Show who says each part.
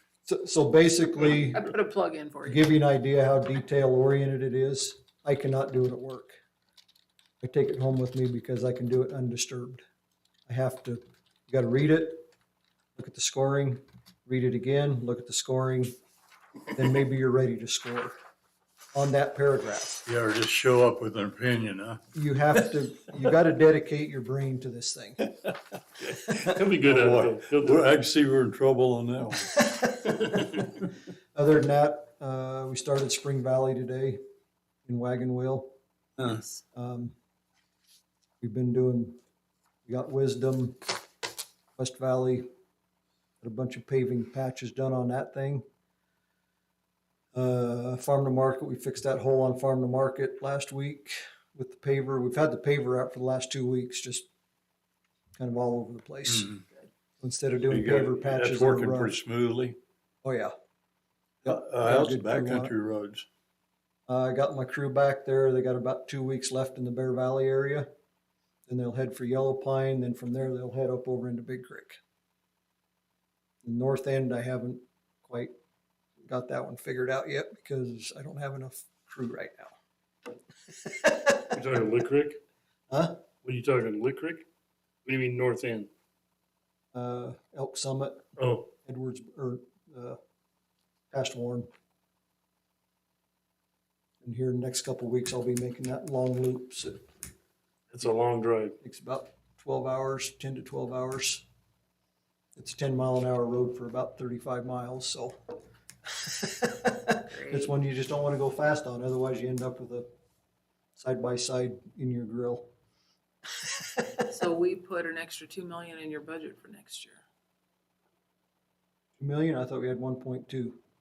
Speaker 1: So, so basically,
Speaker 2: I put a plug in for
Speaker 1: to
Speaker 2: you.
Speaker 1: give you an idea how detail oriented it is, I cannot do it at work. I take it home with me because I can do it undisturbed. I have to, you gotta read it, look at the scoring, read it again, look at the scoring, then maybe you're ready to score on that paragraph.
Speaker 3: Yeah, or just show up with an opinion, huh?
Speaker 1: You have to, you gotta dedicate your brain to this thing.
Speaker 4: He'll be good
Speaker 3: Oh,
Speaker 4: at
Speaker 3: boy.
Speaker 4: it. though. He'll do
Speaker 3: We're, I
Speaker 4: it.
Speaker 3: can see we're in trouble on that one.
Speaker 1: Other than that, uh, we started Spring Valley today in Wagon Wheel.
Speaker 3: Huh.
Speaker 1: Um, We've been doing, we got Wisdom, West Valley, got a bunch of paving patches done on that thing. Uh, Farm to Market, we fixed that hole on Farm to Market last week with the paver. We've had the paver out for the last two weeks, just kind of all over the place.
Speaker 3: Mm.
Speaker 1: Instead of doing
Speaker 3: You got-
Speaker 1: paver patches.
Speaker 3: That's
Speaker 1: on the
Speaker 3: working
Speaker 1: road.
Speaker 3: pretty smoothly.
Speaker 1: Oh, yeah.
Speaker 3: Uh,
Speaker 1: got
Speaker 3: uh, how's the
Speaker 1: good crew on it.
Speaker 3: backcountry roads?
Speaker 1: Uh, I got my crew back there. They got about two weeks left in the Bear Valley area. Then they'll head for Yellow Pine. Then from there, they'll head up over into Big Creek. The north end, I haven't quite got that one figured out yet because I don't have enough crew right now.
Speaker 4: You're talking Lickrick?
Speaker 1: Huh?
Speaker 4: What are you talking, Lickrick? What do you mean, North End?
Speaker 1: Uh, Elk Summit,
Speaker 4: Oh,
Speaker 1: Edwards, or uh, past Warren. And here in the next couple weeks, I'll be making that long loop. So it
Speaker 4: that's a long drive.
Speaker 1: takes about 12 hours, 10 to 12 hours. It's a 10 mile an hour road for about 35 miles, so. It's one you just don't want to go fast on, otherwise you end up with a side by side in your grill.
Speaker 2: So we put an extra two million in your budget for next year.
Speaker 1: Two million, I thought we had one point two.